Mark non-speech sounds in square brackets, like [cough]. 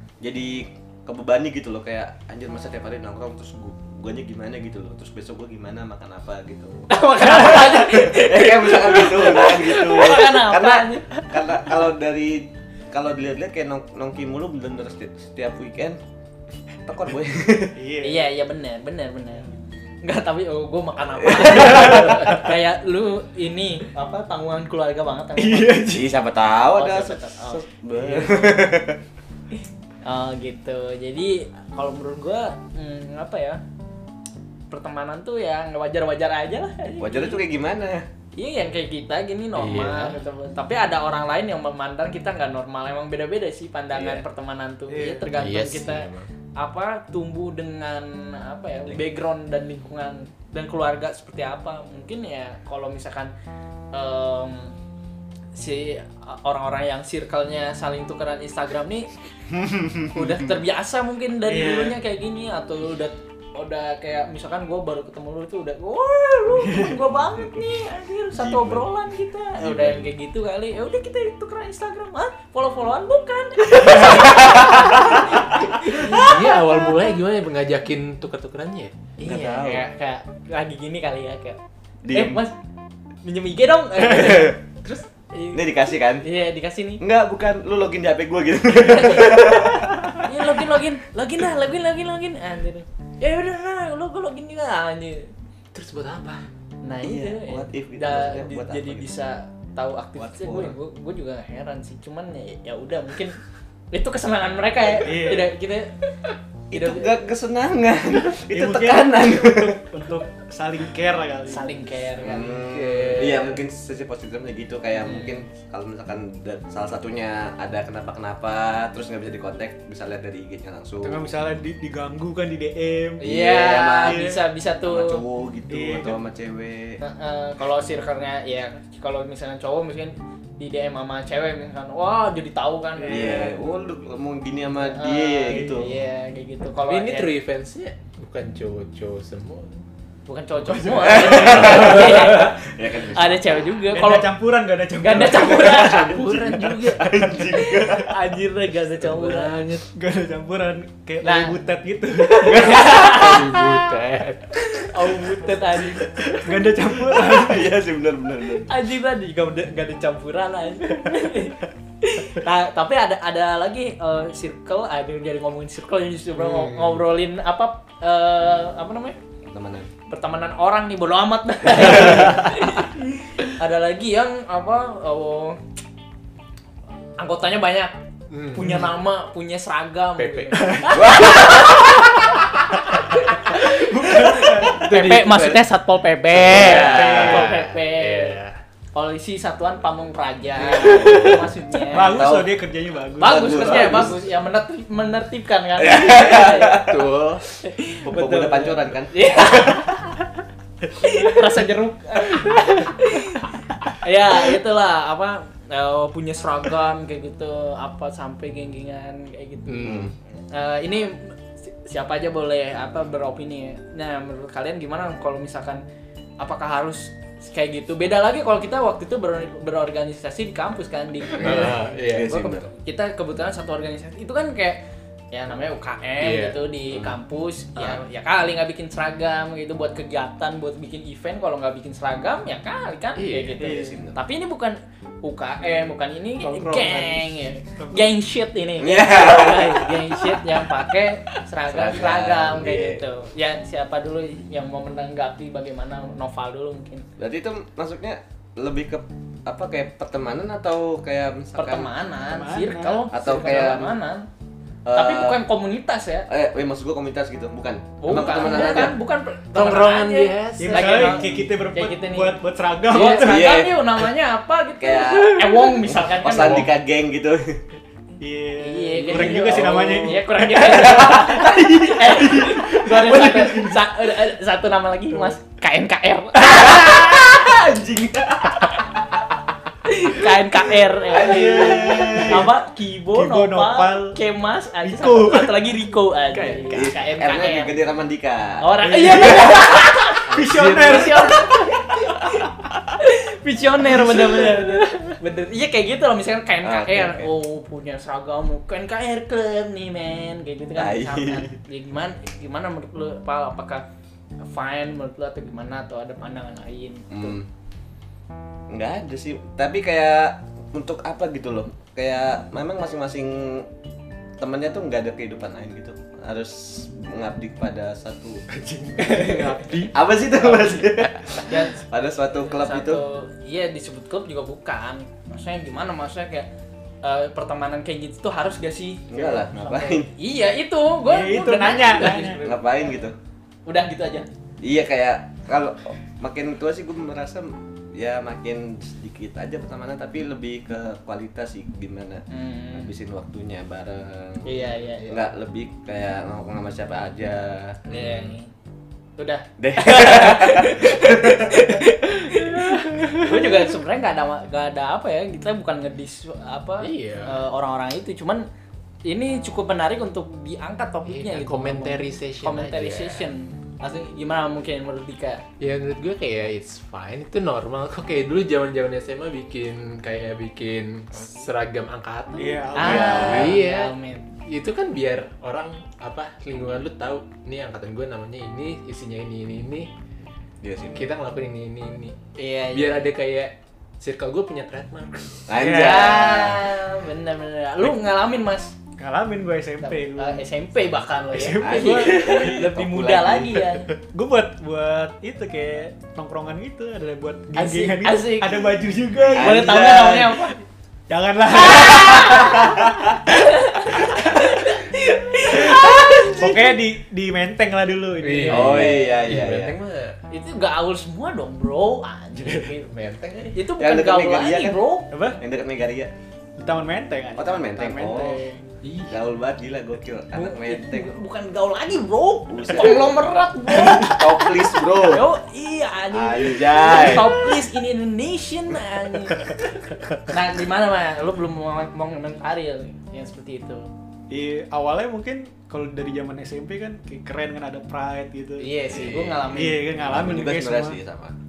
jadi kebebani gitu loh kayak anjir masa tiap hari nongkrong terus gue guanya gimana gitu loh terus besok gue gimana makan apa gitu [laughs] Makan apa [laughs] aja? Iya. ya kayak misalkan [laughs] gitu misalkan gitu Makan apa karena aja? karena kalau dari kalau dilihat-lihat kayak nong nongki mulu bener-bener setiap, setiap weekend tekor boy Iya. [laughs] Iya iya benar benar benar. Enggak tapi oh, gue makan [laughs] apa? Kayak lu ini apa tanggungan keluarga banget kan? emang. Iya. sih Iya, siapa tahu Oh, ada siapa se- tahu. Iya. se- be- Oh gitu. Jadi kalau menurut gua hmm, apa ya? Pertemanan tuh ya nggak wajar-wajar aja lah. wajarnya tuh kayak gimana Iya yang kayak kita gini normal Iya. gitu. Tapi ada orang lain yang memandang kita nggak normal. Emang beda-beda sih pandangan pertemanan tuh. Iya Iya. tergantung Iya sih, kita emang. Iya. apa tumbuh dengan apa ya background dan lingkungan dan keluarga seperti apa. Mungkin ya kalau misalkan em, si orang-orang yang circle-nya saling tukeran Instagram nih [laughs] udah terbiasa mungkin dari Iya. dulunya kayak gini atau udah udah kayak misalkan gue baru ketemu lu tuh udah wah [laughs] lu gue banget nih anjir satu Jibat. obrolan kita Jibat. udah yang kayak gitu kali ya udah kita tukeran Instagram ah follow followan bukan Ini awal mulanya gimana ya ngajakin tuker-tukerannya ya? [laughs] Nggak iya tahu. kayak, kayak lagi gini kali ya kayak eh Diem. mas minjem IG [laughs] dong [laughs] terus ini i- dikasih kan iya dikasih [laughs] nih enggak bukan lu login di hp gue gitu Iya, ini Iya, login login login lah login login login anjir ya udah nah, lu gua login juga anjir Terus buat apa? Nah Iya, itu what if gitu, udah maksudnya di- buat jadi apa gitu? bisa tahu What aktivitasnya for? gue gue gue juga nggak heran sih cuman ya, ya udah mungkin [laughs] itu kesenangan mereka ya Iya. tidak kita [laughs] itu tidak enggak kesenangan [laughs] Ya, itu mungkin [laughs] tekanan untuk, untuk saling care lah kali. saling care kan Hmm, Iya mungkin sisi positifnya gitu Hmm. kayak mungkin kalau misalkan da- salah satunya ada kenapa-kenapa terus nggak bisa dikontak bisa lihat dari IG-nya langsung. Tengah kan misalnya di- diganggu kan di DM. iya sama- bisa bisa sama tuh cowok gitu Iya. atau sama cewek. Nah, eh, kalau circle-nya ya kalau misalnya cowok mungkin di DM sama cewek misalkan wah jadi tahu kan Iya, oh lu ngomong gini sama Eh, dia gitu. iya kayak gitu Tapi kalau ini ya- true events-nya bukan cowok-cowok semua. bukan cowok-cowok [laughs] semua Ya kan. bisa. ada cewek juga Gak kalau ada campuran, gak ada gak campuran. ada campuran Campuran [laughs] juga. Anjir deh gak ada campuran [laughs] Banget. Gak ada campuran kayak Nah. nah. butet gitu. [laughs] Aduh, [laughs] butet. Oh butet anjing Gak ada campuran. Eh, Iya sih benar benar. benar. Anjing tadi gak ada, gak ada campuran anjing [laughs] Nah tapi ada ada lagi eh, circle Ada yang jadi ngomongin circle yang justru ngo- ngobrolin apa eh, Apa namanya Pertemanan. pertemanan orang nih bodo [laughs] amat ada lagi yang apa oh, anggotanya banyak Hmm. punya nama punya seragam Pepe. gitu. [laughs] Itu PP di- maksudnya satpol PP. Eh, Satpol PP. Iya. Polisi Satuan Pamung Praja. maksudnya. bagus Tahu. loh dia kerjanya bagus bagus. Bagus, maksudnya bagus. bagus ya menertib- menertibkan kan. Iya. Betul. Pemuda pancoran kan. Iya. Rasa jeruk. [laughs] ya, itulah apa eh, punya seragam kayak gitu, apa sampai geng-gengan kayak gitu. Hmm. Eh, ini si- siapa aja boleh apa beropini ya. Nah, menurut kalian gimana kalau misalkan apakah harus kayak gitu? Beda lagi kalau kita waktu itu ber- berorganisasi di kampus kan di Ah, Iya Iya. sih Gua benar. ke- kita kebetulan satu organisasi itu kan kayak ya namanya UKM Iya. gitu Hmm. di kampus Ah. ya ya kali nggak bikin seragam gitu buat kegiatan buat bikin event kalau nggak bikin seragam ya kali kan Iya, kayak gitu iya sih, bener. tapi ini bukan UKM bukan ini Tongkrongan. geng ya geng shit ini kan. Iya. geng shit yang pakai seragam Seragam, seragam kayak iya. gitu ya siapa dulu yang mau menanggapi bagaimana Noval dulu mungkin Berarti itu maksudnya lebih ke apa kayak pertemanan atau kayak misalkan pertemanan, Pertemanan. circle Atau circle kayak- pertemanan tapi Eh, bukan komunitas ya Eh, weh, maksud gua komunitas gitu, bukan. Oh, Bukan, Iya kan? Emang pertemanan bukan, aja. bukan Tongkrongan pertemanan aja. Ya, biasa. Lagi misalnya emang- kayak kita berempat kayak kita nih. buat buat seragam. [laughs] Iya, seragam Iya. yuk namanya apa gitu. Kayak Ewong misalkan kan. Kosan di Ewong. geng Oh, gitu. Iya. Iya, kayak Kurang gitu. juga sih namanya. Iya, [laughs] kurang juga. eh, baru satu, sa- ada- ada satu nama lagi [laughs] Mas KNKR. Anjing. KNKR ya. apa Kibo, Kibo, Nopal, Nopal, Kemas aja satu, Riko. satu lagi Riko aja KNKR. R-nya KNKR gede Ramandika. orang iya Visioner. visioner [laughs] visioner bener-bener bener iya kayak gitu loh misalkan KNKR Oke, oke. oh punya seragam KNKR club nih men kayak gitu kan Tai. Misalkan, ya, gimana gimana menurut lu Pal? apakah fine menurut lu atau gimana atau ada pandangan lain gitu. Hmm. Nggak ada sih. Tapi kayak untuk apa gitu loh. Kayak memang masing-masing temennya tuh nggak ada kehidupan lain gitu. Harus mengabdi kepada satu [laughs] Ngabdi. apa sih itu mas? [laughs] Ya, Pada suatu klub Satu- itu. iya disebut klub juga bukan maksudnya gimana maksudnya kayak eh, pertemanan kayak gitu tuh harus gak sih Enggak lah, Sampai- ngapain? iya itu gue Ya, itu, udah nanya nanya. Ngapain gitu? udah gitu aja Iya kayak kalau makin tua sih gue merasa ya makin sedikit aja pertemanan tapi lebih ke kualitas sih gimana Hmm. habisin waktunya bareng iya iya iya nggak lebih kayak ngomong sama siapa aja Iya, iya. udah deh gue juga sebenarnya nggak ada nggak ada apa ya kita bukan ngedis apa Iya. eh, orang-orang itu cuman ini cukup menarik untuk diangkat topiknya Iya, gitu commentary session commentary aja. session langsung gimana mungkin menurut Dika ya menurut gue kayak it's fine itu normal kok kayak dulu zaman zaman SMA bikin kayak bikin seragam angkatan Iya, Ah, iya. Almin. itu kan biar orang apa lingkungan lu tahu nih angkatan gue namanya ini isinya ini ini ini Iya sih kita ngelakuin ini ini ini iya iya. biar ada kayak circle gue punya trademark Iya. Anjay. Ya, bener-bener. Lu ngalamin mas Ngalamin gue SMP. Eh, SMP bahkan lo ya. SMP Anjay. gue Lebih muda lagi ya. gue buat buat itu kayak tongkrongan gitu ada buat Asik, geng-gengan asik. gitu ada baju juga Anjay. Boleh [laughs] tahu nggak namanya apa? [laughs] janganlah pokoknya di di menteng lah dulu ini Iya. Oh, iya, Ih, iya, iya. Menteng mah Itu gaul semua dong bro. Anjir. menteng aja. Itu bukan Yang dekat gaul Megaria lagi kan? bro. apa yang dekat Megaria di taman menteng aja. Oh, Taman Menteng. Oh. Menteng. Ih, gaul banget gila gokil anak Bu- menteng itu bukan gaul lagi bro. Buset. Konglomerat bro. [laughs] toples bro [laughs] Yo, iya anjir. Anjay Top list in Indonesian anjir. [laughs] Nah, gimana mah? Lu belum mau mau komentari yang seperti itu. Di Iya, awalnya mungkin kalau dari zaman SMP kan kayak keren kan ada pride gitu Iya sih, gua ngalamin. iya kan ngalamin juga kayak sebenarnya semua sih sama